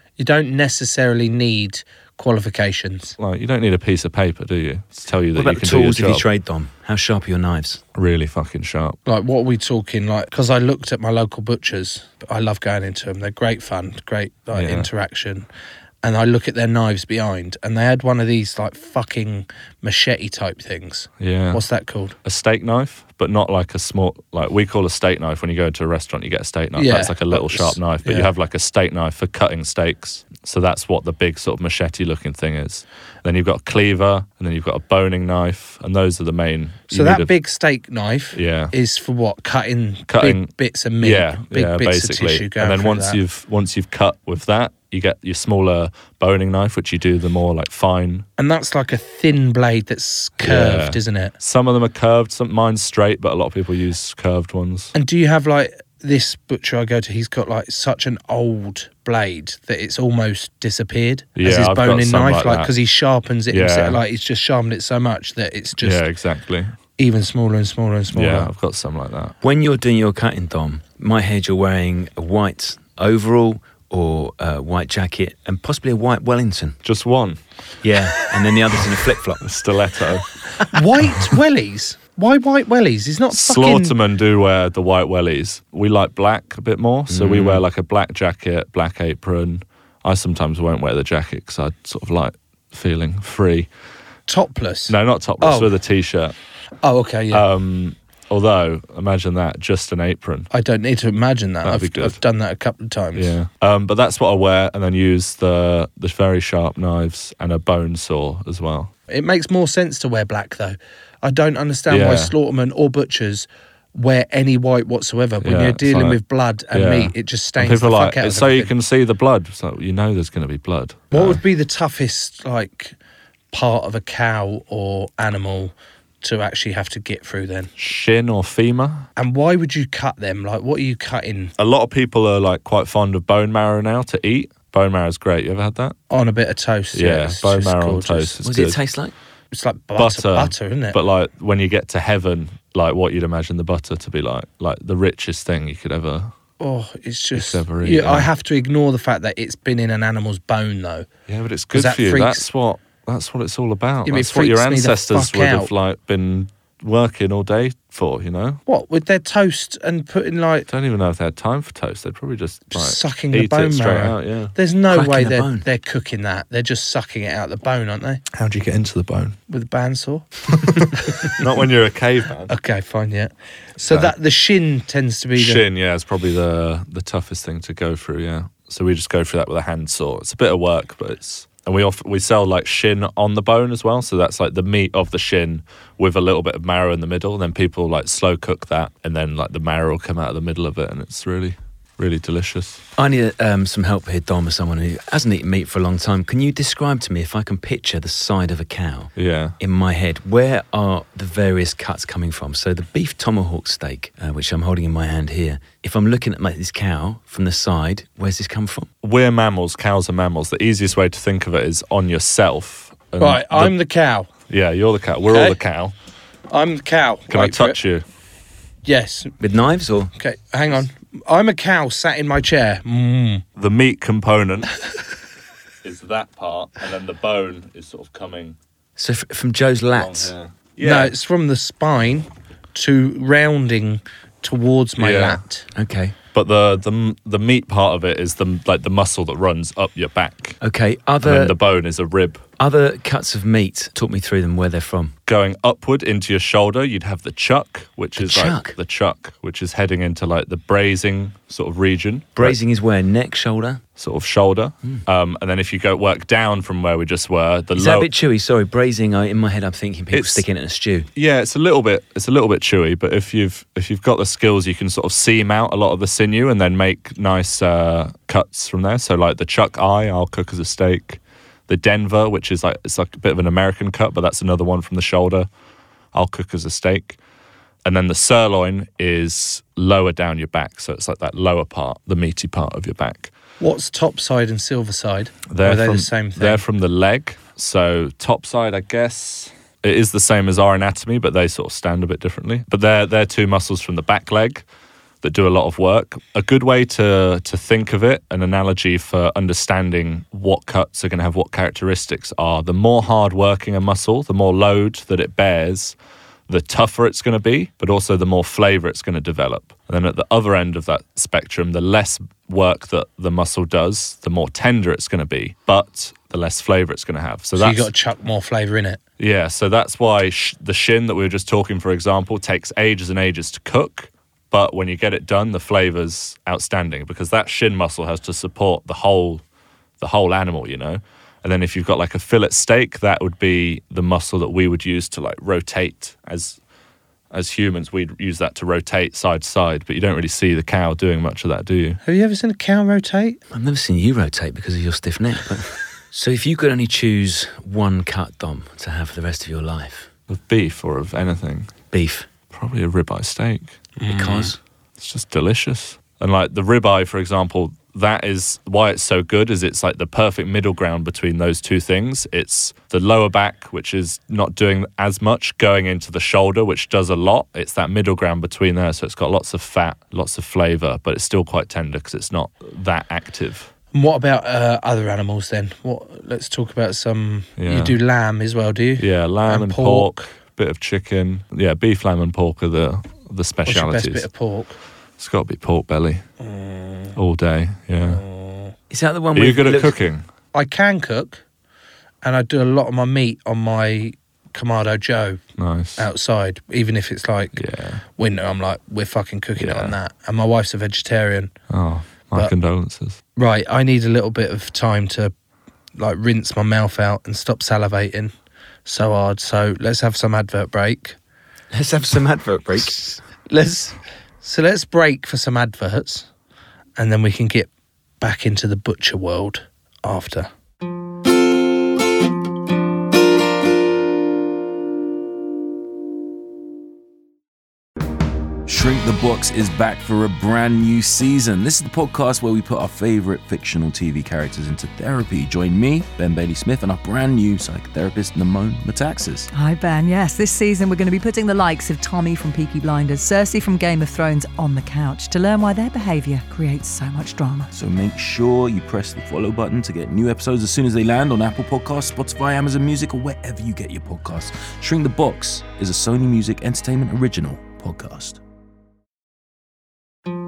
You don't necessarily need qualifications. Like you don't need a piece of paper, do you? To tell you that What about you the can do your tools of your job. trade, Dom? How sharp are your knives? Really fucking sharp. Like, what are we talking? Like, because I looked at my local butchers, but I love going into them. They're great fun, great like, Yeah. interaction. And I look at their knives behind, and they had one of these like fucking machete type things. Yeah. What's that called? a steak knife, but not like a small like we call a steak knife when you go into a restaurant you get a steak knife. Yeah, that's like a little but sharp it's- knife, but you yeah. have like a steak knife for cutting steaks. So that's what the big sort of machete looking thing is. Then you've got a cleaver and then you've got a boning knife and those are the main So you that need a- big steak knife Yeah. is for what? Cutting, Cutting- big bits of meat, yeah, big yeah, bits basically. of tissue going and then through once that. you've once you've cut with that, you get your smaller boning knife, which you do the more like fine And that's like a thin blade that's curved, Yeah. isn't it? Some of them are curved, some mine's straight, but a lot of people use curved ones. And do you have like this butcher I go to? He's got like such an old blade that it's almost disappeared as Yeah, his I've got bone and some knife, like like that. because he sharpens it Yeah. himself. Like he's just sharpened it so much that it's just yeah, exactly. even smaller and smaller and smaller. Yeah, I've got some like that. When you're doing your cutting, Dom, my head you're wearing a white overall or a white jacket and possibly a white Wellington. Just one. Yeah, and then the other's in a flip flop. Stiletto. White wellies? Why white wellies? He's not fucking. Slaughtermen do wear the white wellies. We like black a bit more, so Mm. we wear like a black jacket, black apron. I sometimes won't wear the jacket because I sort of like feeling free. Topless. No, not topless Oh. with a t-shirt. Oh, okay. Yeah. Um, although, imagine that, just an apron. I don't need to imagine that. that'd I've, be good. I've done that a couple of times. Yeah. Um, but that's what I wear, and then use the the very sharp knives and a bone saw as well. It makes more sense to wear black though. I don't understand why Yeah. slaughtermen or butchers wear any white whatsoever. When Yeah, you're it's dealing like- with blood and yeah. meat, it just And stains the people are fuck out like, of so you everything." can see the blood. So you know there's going to be blood. Uh, What would be the toughest like part of a cow or animal to actually have to get through then? Shin or femur? And why would you cut them? Like, what are you cutting? a lot of people are like quite fond of bone marrow now to eat. Bone marrow's great. You ever had that? on a bit of toast. Yeah, Yeah, it's bone just marrow on gorgeous. toast. is good. like? It's like butter, butter, isn't it? But like when you get to heaven, like what you'd imagine the butter to be like, like the richest thing you could ever. oh, it's just. ever yeah, eaten. I have to ignore the fact that it's been in an animal's bone though. Yeah, but it's 'Cause good that for you. freaks- That's what. That's what it's all about. Yeah, but it that's what your freaks me the ancestors fuck would out. have like been working all day for. You know. What with their toast and putting like Don't even know if they had time for toast. They'd probably just like sucking eat the bone it straight marrow. out. Yeah. There's no Cracking way the they're bone. they're cooking that. They're just sucking it out the bone, aren't they? How do you get into the bone? With a bandsaw. Not when you're a caveman. Okay, fine, yeah. So Okay. that the shin tends to be the Shin, yeah, is probably the the toughest thing to go through. Yeah, so we just go through that with a hand saw. It's a bit of work, but it's and we off, we sell like shin on the bone as well. So that's like the meat of the shin with a little bit of marrow in the middle. Then people like slow cook that, and then like the marrow will come out of the middle of it, and it's really really delicious. I need um, some help here, Dom, as someone who hasn't eaten meat for a long time. Can you describe to me if I can picture the side of a cow Yeah, in my head? Where are the various cuts coming from? So the beef tomahawk steak, uh, which I'm holding in my hand here. If I'm looking at my, this cow from the side, where's this come from? we're mammals. Cows are mammals. The easiest way to think of it is on yourself. And Right, the- I'm the cow. yeah, you're the cow. We're Okay. all the cow. I'm the cow. Can Wait I for touch it. you? Yes. With knives or? Okay, hang on. I'm a cow sat in my chair. Mm. the meat component is that part, and then the bone is sort of coming. So f- from Joe's lats. No, it's from the spine to rounding towards my Yeah. lat. Okay. but the the the meat part of it is the like the muscle that runs up your back, Okay. and Other then the bone is a rib. other cuts of meat. Talk me through them. Where they're from. Going upward into your shoulder, you'd have the chuck, which is chuck? like the chuck, which is heading into like the brazing sort of region, Brazing is where neck, shoulder. sort of shoulder. Um, and then if you go work down from where we just were, the Hmm. Is that low, a bit chewy? Sorry, brazing. I, in my head, I'm thinking people It's- sticking it in a stew. Yeah, it's a little bit it's a little bit chewy, but if you've if you've got the skills, you can sort of seam out a lot of the sinew and then make nice uh, cuts from there. So like the chuck eye, I'll cook as a steak. The Denver, which is like it's like a bit of an American cut, but that's another one from the shoulder. I'll cook as a steak. And then the sirloin is lower down your back, so it's like that lower part, the meaty part of your back. What's top side and silver side? Or They're are they from, the same thing? They're from the leg. So top side, I guess, it is the same as our anatomy, but they sort of stand a bit differently. But they're they're two muscles from the back leg that do a lot of work. A good way to to think of it, an analogy for understanding what cuts are going to have what characteristics are. The more hard working a muscle, the more load that it bears, the tougher it's going to be, but also the more flavor it's going to develop. And then at the other end of that spectrum, the less work that the muscle does, the more tender it's going to be, but the less flavor it's going to have. so So, you that's got to chuck more flavour in it. yeah, so that's why sh- the shin that we were just talking, for example, takes ages and ages to cook. But when you get it done, the flavor's outstanding because that shin muscle has to support the whole, the whole animal, you know. And then if you've got like a fillet steak, that would be the muscle that we would use to like rotate as, as humans, we'd use that to rotate side to side. But you don't really see the cow doing much of that, do you? Have you ever seen a cow rotate? I've never seen you rotate because of your stiff neck. But so if you could only choose one cut, Dom, to have for the rest of your life, Of beef or of anything, beef, probably a ribeye steak. Mm. because It's just delicious. And like the ribeye, for example, that is why it's so good. Is it's like the perfect middle ground between those two things. It's the lower back, which is not doing as much, going into the shoulder, which does a lot. It's that middle ground between there, so it's got lots of fat, lots of flavour, but it's still quite tender because it's not that active. And what about uh, other animals then? What? Let's talk about some. Yeah. You do lamb as well, do you? Yeah, lamb and, And pork. pork. bit of chicken. Yeah, beef, lamb, and pork are the the What's your specialities. best bit of Mm. pork? it's got to be pork belly all day. Yeah. Mm. is that the one? Are where you good it at looks- cooking? I can cook, and I do a lot of my meat on my Kamado Joe Nice. outside, even if it's like Yeah. winter. I'm like, we're fucking cooking it Yeah. on that. And my wife's a vegetarian. Oh, my But- condolences. Right, I need a little bit of time to like rinse my mouth out and stop salivating so hard. So let's have some advert break. Let's have some advert break. Let's so let's break for some adverts, and then we can get back into the butcher world after. Shrink the Box is back for a brand new season. This is the podcast where we put our favorite fictional TV characters into therapy. Join me, Ben Bailey Smith, and our brand new psychotherapist, Namone Metaxas. Hi, Ben. Yes, this season we're going to be putting the likes of Tommy from Peaky Blinders, Cersei from Game of Thrones on the couch to learn why their behaviour creates so much drama. So make sure you press the follow button to get new episodes as soon as they land on Apple Podcasts, Spotify, Amazon Music, or wherever you get your podcasts. Shrink the Box is a Sony Music Entertainment original podcast.